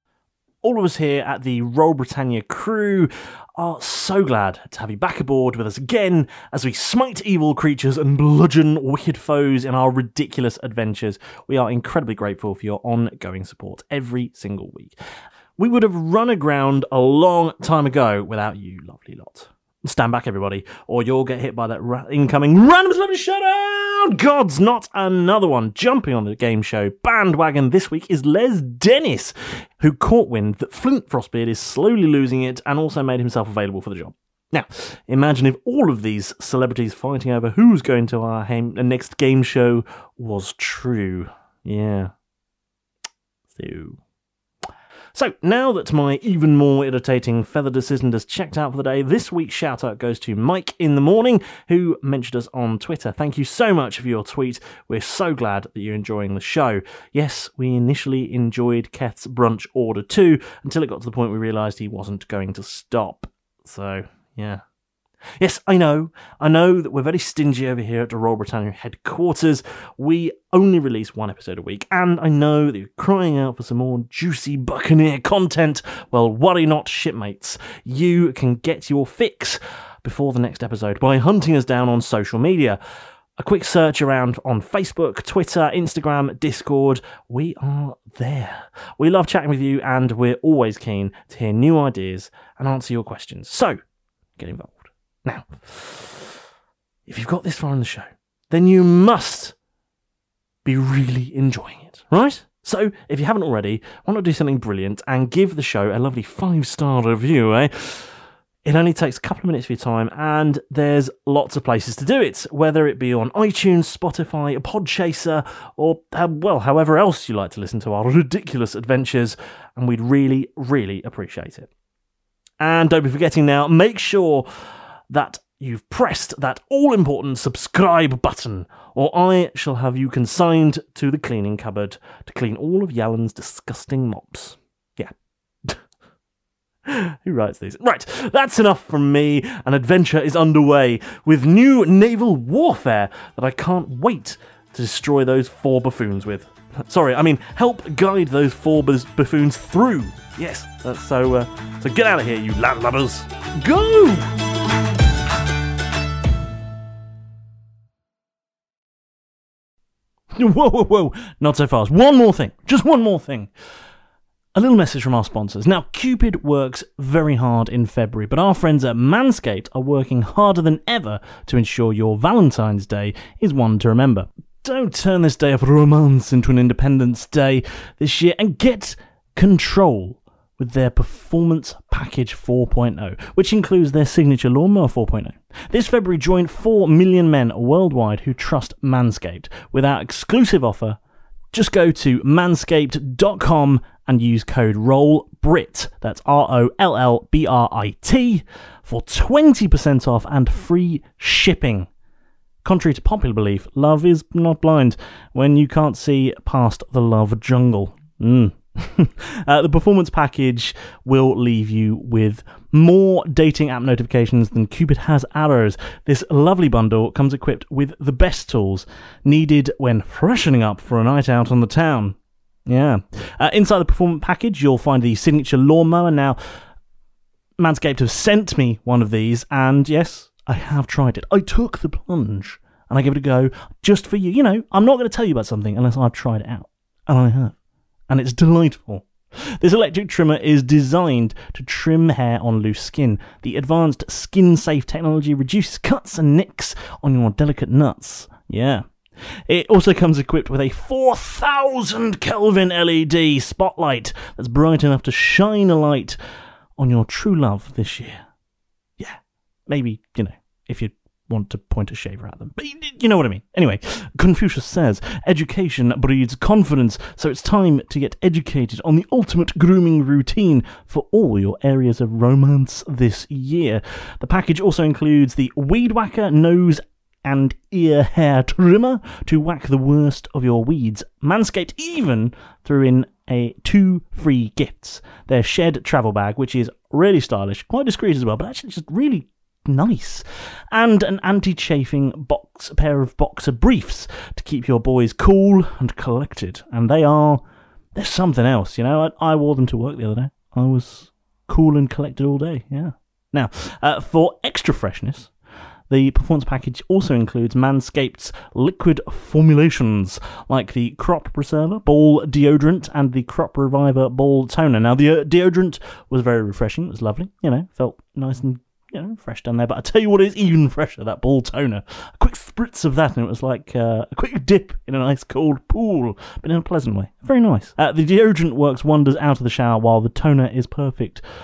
All of us here at the Royal Britannia crew are so glad to have you back aboard with us again as we smite evil creatures and bludgeon wicked foes in our ridiculous adventures. We are incredibly grateful for your ongoing support every single week. We would have run aground a long time ago without you, lovely lot. Stand back, everybody, or you'll get hit by that ra- incoming random celebrity showdown. God's not another one. Jumping on the game show bandwagon this week is Les Dennis, who caught wind that Flint Frostbeard is slowly losing it and also made himself available for the job. Now, imagine if all of these celebrities fighting over who's going to our ham- next game show was true. Yeah. So. So, now that my even more irritating feathered assistant has checked out for the day, this week's shout out goes to Mike in the Morning, who mentioned us on Twitter. Thank you so much for your tweet. We're so glad that you're enjoying the show. Yes, we initially enjoyed Keth's brunch order too, until it got to the point we realised he wasn't going to stop. So, yeah. Yes, I know. I know that we're very stingy over here at the Royal Britannia headquarters. We only release one episode a week, and I know that you're crying out for some more juicy Buccaneer content. Well, worry not, shipmates. You can get your fix before the next episode by hunting us down on social media. A quick search around on Facebook, Twitter, Instagram, Discord. We are there. We love chatting with you, and we're always keen to hear new ideas and answer your questions. So, get involved. Now, if you've got this far in the show, then you must be really enjoying it, right? So, if you haven't already, why not do something brilliant and give the show a lovely five star review, eh? It only takes a couple of minutes of your time, and there's lots of places to do it, whether it be on iTunes, Spotify, Podchaser, or, uh, well, however else you like to listen to our ridiculous adventures, and we'd really, really appreciate it. And don't be forgetting now, make sure that you've pressed that all important subscribe button, or I shall have you consigned to the cleaning cupboard to clean all of Yallan's disgusting mops. Yeah. Who writes these? Right, that's enough from me. An adventure is underway with new naval warfare that I can't wait to destroy those four buffoons with. Sorry, I mean help guide those four bus- buffoons through. Yes, uh, so uh, so get out of here, you landlubbers. Go! Whoa, whoa, whoa! Not so fast. One more thing. Just one more thing. A little message from our sponsors. Now, Cupid works very hard in February, but our friends at Manscaped are working harder than ever to ensure your Valentine's Day is one to remember. Don't turn this day of romance into an Independence Day this year and get control with their Performance Package 4.0, which includes their signature lawnmower 4.0. This February, join 4 million men worldwide who trust Manscaped with our exclusive offer just go to manscaped.com and use code ROLLBRIT, that's R O L L B R I T, for 20% off and free shipping. Contrary to popular belief, love is not blind when you can't see past the love jungle. Mm. Uh, the performance package will leave you with more dating app notifications than Cupid has arrows. This lovely bundle comes equipped with the best tools needed when freshening up for a night out on the town. Yeah. Uh, inside the performance package, you'll find the signature lawnmower. Now, Manscaped have sent me one of these, and yes, I have tried it. I took the plunge and I gave it a go just for you. You know, I'm not going to tell you about something unless I've tried it out, and I have, and it's delightful. This electric trimmer is designed to trim hair on loose skin. The advanced skin safe technology reduces cuts and nicks on your delicate nuts. Yeah. It also comes equipped with a 4000 Kelvin LED spotlight that's bright enough to shine a light on your true love this year. Yeah. Maybe, you know, if you're want to point a shaver at them. But you, you know what I mean. Anyway, Confucius says education breeds confidence, so it's time to get educated on the ultimate grooming routine for all your areas of romance this year. The package also includes the weed whacker, nose and ear hair trimmer to whack the worst of your weeds. Manscaped even threw in a two free gifts. Their shed travel bag, which is really stylish, quite discreet as well, but actually just really nice. And an anti-chafing box pair of boxer briefs to keep your boys cool and collected. And they are they're something else, you know. I, I wore them to work the other day. I was cool and collected all day, yeah. Now, uh, for extra freshness, the performance package also includes Manscaped's liquid formulations, like the Crop Preserver Ball Deodorant and the Crop Reviver Ball Toner. Now, the uh, deodorant was very refreshing. It was lovely. You know, felt nice and you know fresh down there. But I tell you what is even fresher: that Ball Toner. A quick spritz of that, and it was like uh, a quick dip in an ice cold pool, but in a pleasant way. Very nice. Uh, the deodorant works wonders out of the shower, while the toner is perfect